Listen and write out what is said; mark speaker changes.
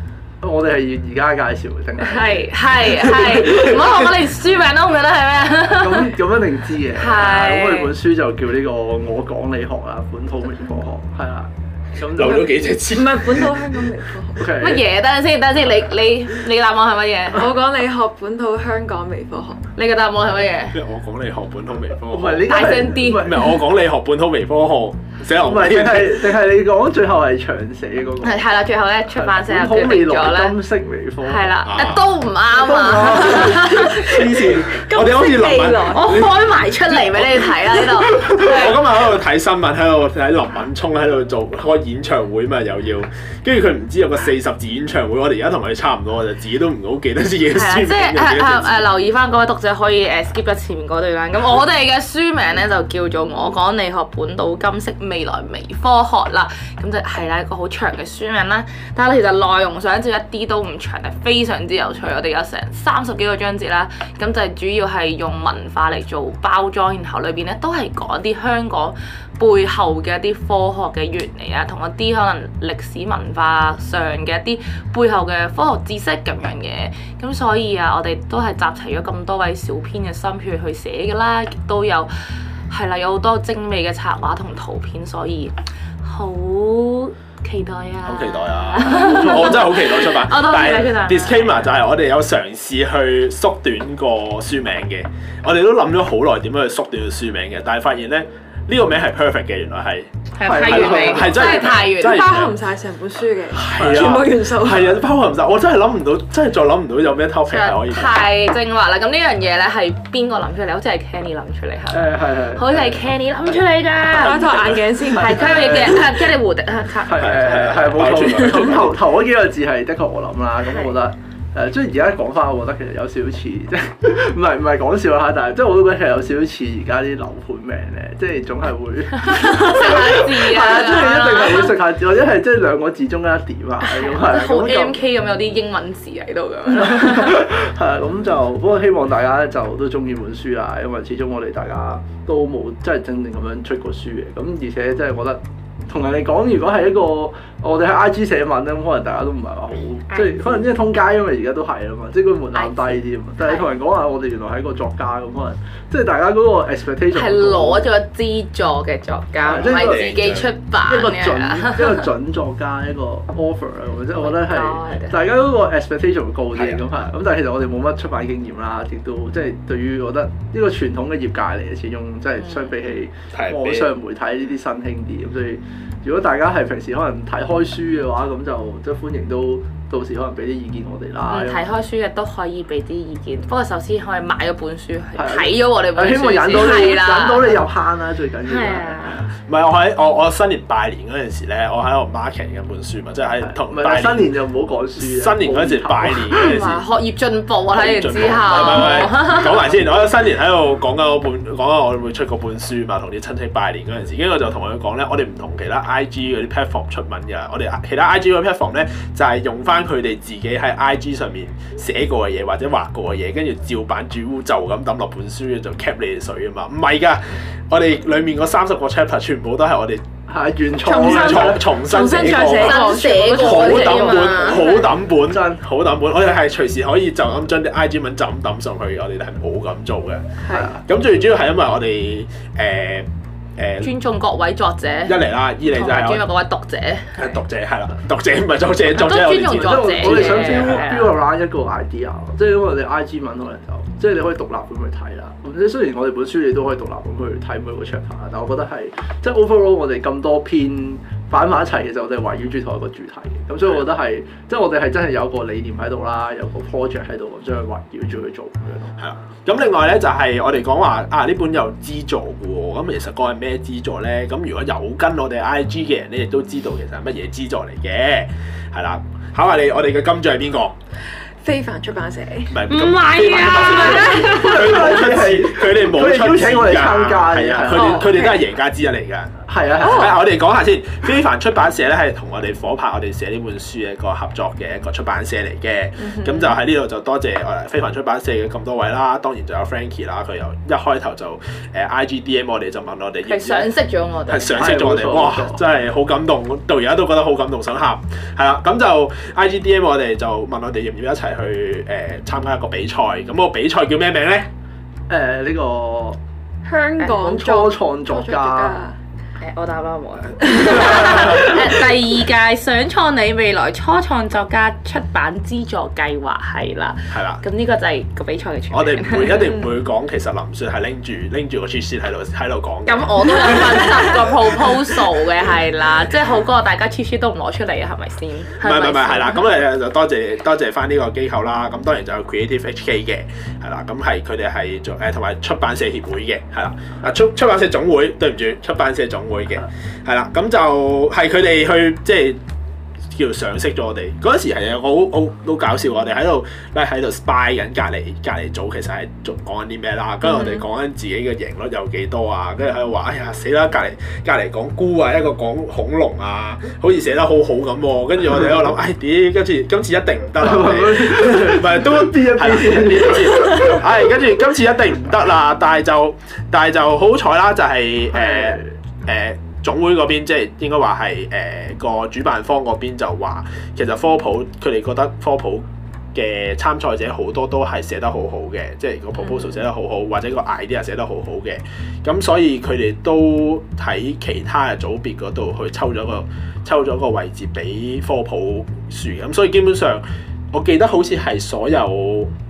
Speaker 1: 我哋係要而家介紹定係
Speaker 2: 係係係，唔好學我哋書名都唔記得係咩。
Speaker 1: 咁咁一定知嘅，
Speaker 2: 係
Speaker 1: 咁我哋本書就叫呢個我講你學啊，本土微科學係啦，咁
Speaker 3: 留咗
Speaker 1: 就
Speaker 3: 幾隻字
Speaker 4: 唔。係本土香港理科
Speaker 1: OK
Speaker 2: 乜嘢？等陣先，等陣先，你你你答案係乜嘢？
Speaker 4: 學，我講你學本土香港微科學，
Speaker 2: 你嘅答案係乜嘢？
Speaker 3: 我講你學本土微科學
Speaker 1: 唔係你
Speaker 2: 大聲啲
Speaker 1: 唔係
Speaker 3: 唔 係我講你學本土微科學，寫
Speaker 1: 唔
Speaker 3: 牛
Speaker 1: 係，定
Speaker 3: 尾。
Speaker 1: 係定係你講最後係長寫嗰個
Speaker 2: 係？係啦，最後咧出版社又
Speaker 1: 好
Speaker 2: 決
Speaker 1: 未
Speaker 2: 定
Speaker 1: 來
Speaker 2: 咗
Speaker 1: 金
Speaker 2: 咧，
Speaker 1: 色微科，
Speaker 2: 係啦，
Speaker 3: 啊
Speaker 2: 誒都唔啱啊！
Speaker 3: 黐線！ 我哋好似林
Speaker 4: 未
Speaker 3: 敏，
Speaker 4: 來
Speaker 2: 我開埋出嚟俾你睇啦呢度
Speaker 3: 我
Speaker 2: 係
Speaker 3: 今日喺度睇新聞，喺度睇林敏聰喺度做開演唱會嘛，又要跟住佢唔知有個四十字演唱會，我哋而家同佢差唔多，我就自己都唔好記得自己嘅，書
Speaker 2: 係啦，
Speaker 3: 名
Speaker 2: 啊即係誒誒誒
Speaker 3: 係
Speaker 2: 留意翻各位讀者可以誒 skip 咗前面嗰段啦。咁我哋嘅書名咧就叫做《我講你學本土金色未來微科學》啦。咁就係啦，一個好長嘅書名啦。但係其實內容上就一啲都唔長，係非常之有趣。我哋有成三十幾個章節啦，咁就係主要係用文化嚟做包裝，然後裏邊咧都係講啲香港背後嘅一啲科學嘅原理啊，同一啲可能歷史文化上嘅一啲背後嘅科學知識咁樣嘅。咁所以啊，我哋都係集齊咗咁多位小編嘅心血去寫嘅啦，亦都有係啦，有好多精美嘅插畫同圖片，所以好期待啊！
Speaker 3: 好期待！啊！我真係好期待出版，
Speaker 2: 我都好期待出版
Speaker 3: 但係 disclaimer 就係我哋有嘗試去縮短個書名嘅，我哋都諗咗好耐點樣去縮短個書名嘅，但係發現咧呢個名係 perfect 嘅，原來係。
Speaker 2: 係啊
Speaker 1: 係
Speaker 2: 太完美，
Speaker 3: 係真
Speaker 2: 真
Speaker 3: 係
Speaker 2: 係太完
Speaker 3: 真係
Speaker 2: 美。
Speaker 4: 包含晒成本書嘅
Speaker 3: 係啊
Speaker 4: 全部元素。
Speaker 3: 係啊，包含晒，我真係諗唔到，真係再諗唔到有咩 topic 啊係可以講。
Speaker 2: 太精華啦！咁呢樣嘢咧係邊個諗出嚟？好似係 Kenny 諗出嚟係咪，
Speaker 1: 誒係係，
Speaker 2: 好似係 Kenny 諗出嚟
Speaker 4: 戴
Speaker 2: 㗎。
Speaker 4: 套眼鏡先，
Speaker 2: 係佢有嘢嘅，Kenny 胡迪啊，卡
Speaker 1: 係係係冇錯。咁頭頭嗰幾個字係的確我諗啦，咁我覺得。誒，即係而家講翻，我覺得其實有少少似，即係唔係唔係講笑啦，但係即係我都覺得其實有少少似而家啲樓盤名咧，即係總係會
Speaker 2: 食下字
Speaker 1: 係啊，即係一定
Speaker 2: 啊，
Speaker 1: 係會食下字，或者係即係兩個字中間一點啊咁 係
Speaker 2: 好
Speaker 1: 咁就
Speaker 2: M K 咁有啲英文字喺度咁樣。
Speaker 1: 係啊，咁就不過希望大家就都中意本書啊，因為始終我哋大家都冇真係真正咁樣出過書嘅，咁而且真係覺得同人哋講，如果係一個我哋喺 I G 寫文咧，咁可能大家都唔係話好，即係可能即係通街，因為而家都係啊嘛，即係個門檻低啲啊嘛。但係你同人講話，我哋原來係一個作家咁，可能即係大家嗰個 expectation 啊
Speaker 2: 係攞咗資助嘅作家，唔
Speaker 1: 即係一
Speaker 3: 個
Speaker 2: 係自己出版
Speaker 1: 一個
Speaker 2: 嘅。
Speaker 1: 準 一個準作家一個 offer 啦，咁樣即係我覺得
Speaker 2: 啊 Oh my
Speaker 1: 係
Speaker 2: God 啊
Speaker 1: 大家嗰個 expectation 會高啲咁
Speaker 3: 係
Speaker 1: 係，咁但係其實我哋冇乜出版經驗啦，
Speaker 2: 嗯
Speaker 1: 亦都即係對於我覺得呢個傳統嘅業界嚟嘅，始終即係
Speaker 2: 嗯
Speaker 1: 相比起
Speaker 3: 係
Speaker 1: 網上媒體呢啲新興啲，咁所以如果大家係平時可能睇開書嘅話，咁就即係歡迎都到時可能俾啲意見我哋啦。
Speaker 2: 嗯，睇開書嘅都可以俾啲意見，不過首先可以買咗本書，
Speaker 1: 係
Speaker 2: 睇咗我哋本書
Speaker 1: 希望引到你
Speaker 2: 先係
Speaker 1: 引
Speaker 2: 啦
Speaker 1: 到你入坑啦，最緊要
Speaker 2: 係
Speaker 1: 係
Speaker 2: 啊
Speaker 3: 唔係我喺我我新年拜年嗰陣時咧，我喺度 market 緊本書嘛，即係喺
Speaker 1: 係
Speaker 3: 同
Speaker 1: 唔
Speaker 3: 拜
Speaker 1: 係新年就唔好講書啊，
Speaker 3: 新年嗰陣時
Speaker 1: 冇
Speaker 3: 拜年嗰陣
Speaker 2: 同
Speaker 3: 時
Speaker 2: 埋。學業進步啊！睇完
Speaker 3: 唔係
Speaker 2: 之
Speaker 3: 唔係唔
Speaker 2: 後，
Speaker 3: 係講埋先，我新年喺度講緊嗰本，講緊我會出嗰本書嘛，同啲親戚拜年嗰陣時，跟住我就同佢講咧，我哋唔同其他 IG 嗰啲 platform 出文㗎，我哋啊其他 IG 嗰啲 platform 咧就係用翻佢哋自己喺 IG 上面寫過嘅嘢或者畫過嘅嘢，跟住照版主污就咁抌落本書就 cap 你哋水啊嘛，唔係㗎，我哋裡面嗰三十個 chapter 全部都係我哋
Speaker 1: 係原
Speaker 4: 重新
Speaker 1: 創啊
Speaker 3: 重重新
Speaker 4: 重新
Speaker 3: 寫
Speaker 4: 再
Speaker 3: 過
Speaker 4: 寫
Speaker 3: 嘅
Speaker 2: 新寫
Speaker 4: 過
Speaker 2: 過
Speaker 3: 好抌
Speaker 2: 嗰啲啊
Speaker 3: 本，好
Speaker 2: 嘛，
Speaker 3: 抌本真，好抌本。我哋係隨時可以就咁將啲 I G 文就咁抌上去，我哋係冇咁做嘅。
Speaker 1: 係啊。
Speaker 3: 咁最主要係因為我哋誒誒
Speaker 2: 尊重各位作者，
Speaker 3: 一嚟啦，二嚟就
Speaker 2: 同埋
Speaker 3: 係
Speaker 2: 尊
Speaker 3: 我
Speaker 2: 重各位讀者。
Speaker 3: 係讀者係啦，讀者唔係作者，作
Speaker 2: 都
Speaker 3: 者我
Speaker 2: 尊重
Speaker 3: 哋知
Speaker 2: 作
Speaker 3: 道
Speaker 2: 者
Speaker 1: 我哋想
Speaker 2: 嘅係啊
Speaker 1: build build around 一個 idea，即係因為我哋 IG 文可能就即係你可以獨立咁去睇啦。咁即係雖然我哋本書你都可以獨立咁去睇每個 chapter，但我覺得係即係 overall 我哋咁多篇擺埋一齊，其實我哋圍繞住同一個主題嘅。咁所以我覺得係即係我哋係真係有個理念喺度啦，有個 project 喺度，咁將佢圍繞住去做咁樣咯。
Speaker 3: 係啦。咁另外咧就係我哋講話啊呢本有資助嘅喎，咁其實個係咩資助咧？咁如果有跟我哋 I G 嘅人咧，亦都知道其實係乜嘢資助嚟嘅，係啦。考下你，我哋嘅金主係邊個？
Speaker 4: 非凡出版社，
Speaker 3: 唔係
Speaker 2: 唔係啊，
Speaker 3: 佢冇出錢，佢哋冇出錢㗎
Speaker 1: 佢哋邀請我哋參加嘅
Speaker 3: 係啊，佢哋
Speaker 2: 哦
Speaker 3: 佢哋都係贏家之一嚟㗎。
Speaker 1: 係啊，係
Speaker 3: 係
Speaker 1: 啊
Speaker 3: 啊我哋講下先，非凡出版社咧係同我哋夥拍，我哋寫呢本書嘅一個合作嘅一個出版社嚟嘅。
Speaker 1: 嗯
Speaker 3: 咁就喺呢度就多謝我哋非凡出版社嘅咁多位啦，當然就有 Frankie 啦，佢由一開頭就呃誒 IG DM 我哋就問我哋要唔
Speaker 2: 係
Speaker 3: 要
Speaker 2: 賞識咗我
Speaker 3: 係
Speaker 2: 哋。
Speaker 3: 賞識咗我哋，
Speaker 1: 係冇錯
Speaker 3: 哇
Speaker 1: 冇！錯
Speaker 3: 真係好感動，到而家都覺得好感動，想喊。係啦，咁就 IGDM 我哋就問我哋要唔要一齊去誒、呃、參加一個比賽，咁、個比賽叫咩名咧？
Speaker 1: 誒呢個
Speaker 4: 香港
Speaker 1: 初
Speaker 4: 作
Speaker 1: 創作
Speaker 4: 初創
Speaker 1: 家。
Speaker 2: 誒，我答啦，我。 誒，第二屆想創你未來初創作家出版資助計劃係啦，
Speaker 3: 係啦。
Speaker 2: 咁呢個就係個比賽嘅全名
Speaker 3: 我哋唔會一定唔會講，其實林雪係拎住拎住個 cheat sheet 喺度喺度講嘅。
Speaker 2: 咁我都有份十個 proposal 嘅係啦，即係好過大家 cheap cheap 都唔攞出嚟啊，係咪先？
Speaker 3: 唔係唔係唔係，係啦，
Speaker 2: 咁
Speaker 3: 咁啊誒就多謝多謝翻呢個機構啦。咁當然就有 Creative HK 嘅，係啦，咁係佢哋係做誒同埋出版社協會嘅，係啦，啊出出版社總會，對唔住，出版社總會嘅，係啦，咁就係佢哋去即係。叫賞識咗我哋嗰陣時係有個好好好搞笑，我哋喺度咧喺度 spy 緊隔離隔離組，其實係做講緊啲咩啦。跟住我哋講緊自己嘅贏率有幾多啊，跟住喺度話：哎呀死啦！隔離隔離講菇啊，一個講恐龍啊，好似寫得好好咁喎。跟住我哋喺度諗：唉、屌，今次今次一定唔得啦！我哋唔係都
Speaker 1: 一啲一
Speaker 3: 係啦
Speaker 1: 啲
Speaker 3: 呢啲 先係跟住今次一定唔得啦，但係就但係就好彩啦，就係誒誒總會嗰邊，即係應該話係誒個主辦方嗰邊就話，其實科普佢哋覺得科普。嘅參賽者好多都係寫得好好嘅，即係
Speaker 2: 嗯
Speaker 3: 個 proposal 寫得好好，或者個 idea 寫得好好嘅，咁所以佢哋都喺其他嘅組別嗰度去抽咗個抽咗個位置俾科普書嘅，咁所以基本上我記得好似係所有